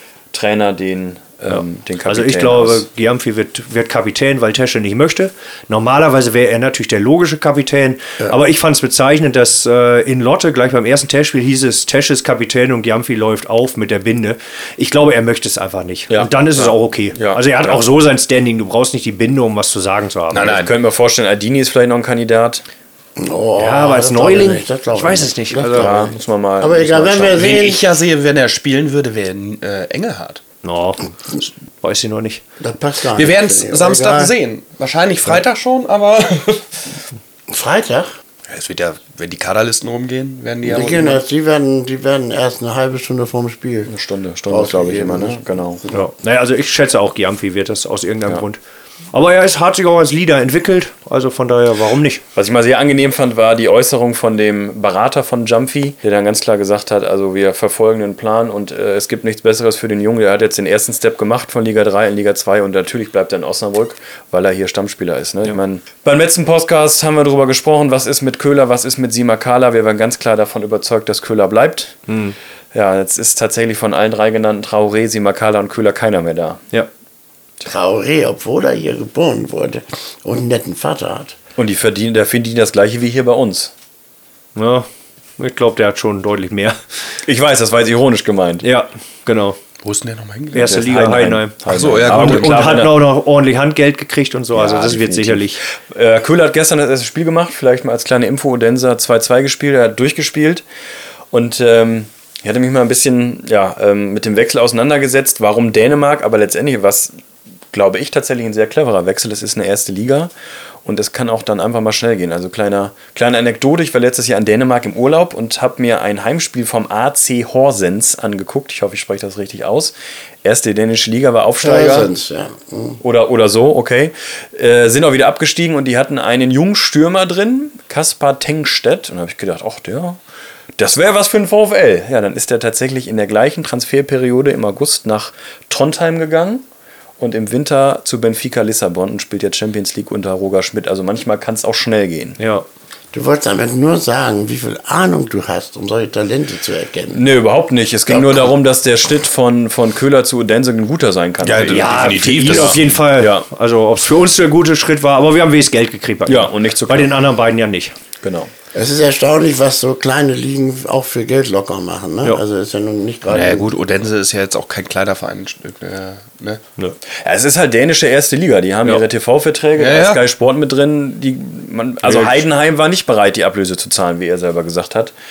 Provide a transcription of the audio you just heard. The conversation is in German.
Trainer den, ähm, den Kapitän. Also ich glaube, aus. Giamfi wird, wird Kapitän, weil Tesche nicht möchte. Normalerweise wäre er natürlich der logische Kapitän. Aber ich fand es bezeichnend, dass äh, in Lotte gleich beim ersten Testspiel hieß es, Tesche ist Kapitän und Giamfi läuft auf mit der Binde. Ich glaube, er möchte es einfach nicht. Ja. Und dann ist es Ja. auch okay. Ja. Also er hat Ja. auch so sein Standing. Du brauchst nicht die Binde, um was zu sagen zu haben. Nein, Ich könnte mir vorstellen, Adini ist vielleicht noch ein Kandidat. Oh, Ja, aber als das glaube Neuling, nicht, das glaube ich weiß es nicht. Das Also- glaube Ja, ich nicht. muss man mal. Aber muss egal, man wenn wir schauen. Wen sehen, ich ja sehe, wenn er spielen würde, wäre äh, Engelhardt. No, weiß ich noch nicht. das passt gar Wir nicht. werden es finde ich. Samstag Egal. sehen. Wahrscheinlich Freitag schon, aber. Freitag? Es wird ja, wenn die Kaderlisten rumgehen, werden die ja. Die, gehen Genau. erst, die, werden, die werden erst eine halbe Stunde vorm Spiel. Eine Stunde, Stunde, glaube ich Ausgegeben, immer, ne? ne? Genau. Ja. Naja, also ich schätze auch, Giamfi wird das aus irgendeinem Grund. Aber er ist, hat sich auch als Leader entwickelt. Also von daher, warum nicht? Was ich mal sehr angenehm fand, war die Äußerung von dem Berater von Jumpy, der dann ganz klar gesagt hat, also wir verfolgen den Plan und äh, es gibt nichts Besseres für den Jungen. Der hat jetzt den ersten Step gemacht von Liga 3 in Liga 2 und natürlich bleibt er in Osnabrück, weil er hier Stammspieler ist. Ne? Ich mein, beim letzten Podcast haben wir darüber gesprochen, was ist mit Köhler, was ist mit Simakala. Wir waren ganz klar davon überzeugt, dass Köhler bleibt. Ja, jetzt ist tatsächlich von allen drei genannten Traoré, Simakala und Köhler keiner mehr da. Ja. Traoré, obwohl er hier geboren wurde und einen netten Vater hat. Und die verdienen, der verdienen das gleiche wie hier bei uns. ja. Ich glaube, der hat schon deutlich mehr. Ich weiß, das war jetzt ironisch gemeint. Ja, genau. Wo ist denn der nochmal hingegangen? Erste Liga Heidenheim. Heidenheim. Ach so, ja, Aber gut. Und, gut, und klar, hat wenn er- auch noch ordentlich Handgeld gekriegt und so. also das wird definitiv. sicherlich. Äh, Köhler hat gestern das erste Spiel gemacht, vielleicht mal als kleine Info. Denser 2-2 gespielt, er hat durchgespielt. Und ähm, ich hatte mich mal ein bisschen ja, ähm, mit dem Wechsel auseinandergesetzt, warum Dänemark, aber letztendlich, was glaube ich tatsächlich ein sehr cleverer Wechsel ist, ist eine erste Liga. Und es kann auch dann einfach mal schnell gehen. Also kleiner, kleine Anekdote, ich war letztes Jahr in Dänemark im Urlaub und habe mir ein Heimspiel vom AC Horsens angeguckt. Ich hoffe, ich spreche das richtig aus. Erste dänische Liga war Aufsteiger Horsens, ja. Mhm. oder, oder so, okay. Äh, sind auch wieder abgestiegen und die hatten einen jungen Stürmer drin, Kaspar Tengstedt. Und da habe ich gedacht, ach der, das wäre was für ein VfL. Ja, dann ist der tatsächlich in der gleichen Transferperiode im August nach Trondheim gegangen und im Winter zu Benfica Lissabon und spielt jetzt Champions League unter Roger Schmidt. Also manchmal kann es auch schnell gehen. Ja. Du wolltest damit nur sagen, wie viel Ahnung du hast, um solche Talente zu erkennen. Nee, überhaupt nicht. Es ging nur darum, dass der Schnitt von, von Köhler zu Udense ein guter sein kann. Ja, Ja, Definitiv, für ihn das- auf jeden Fall. Ja. Also, ob es für uns der gute Schritt war, aber wir haben wenig Geld gekriegt. Bei Ja, ihm. und nicht so Bei knapp. den anderen beiden ja nicht. Genau. Es ist erstaunlich, was so kleine Ligen auch für Geld locker machen. Ne? Ja. Also ist ja nun nicht gerade. Naja, gut, Odense ist ja jetzt auch kein kleiner Verein. Äh, ne? Ja, es ist halt dänische erste Liga. Die haben ihre TV-Verträge, Ja, da ist ja. Sky Sport mit drin. Die, man, also Heidenheim war nicht bereit, die Ablöse zu zahlen, wie er selber gesagt hat.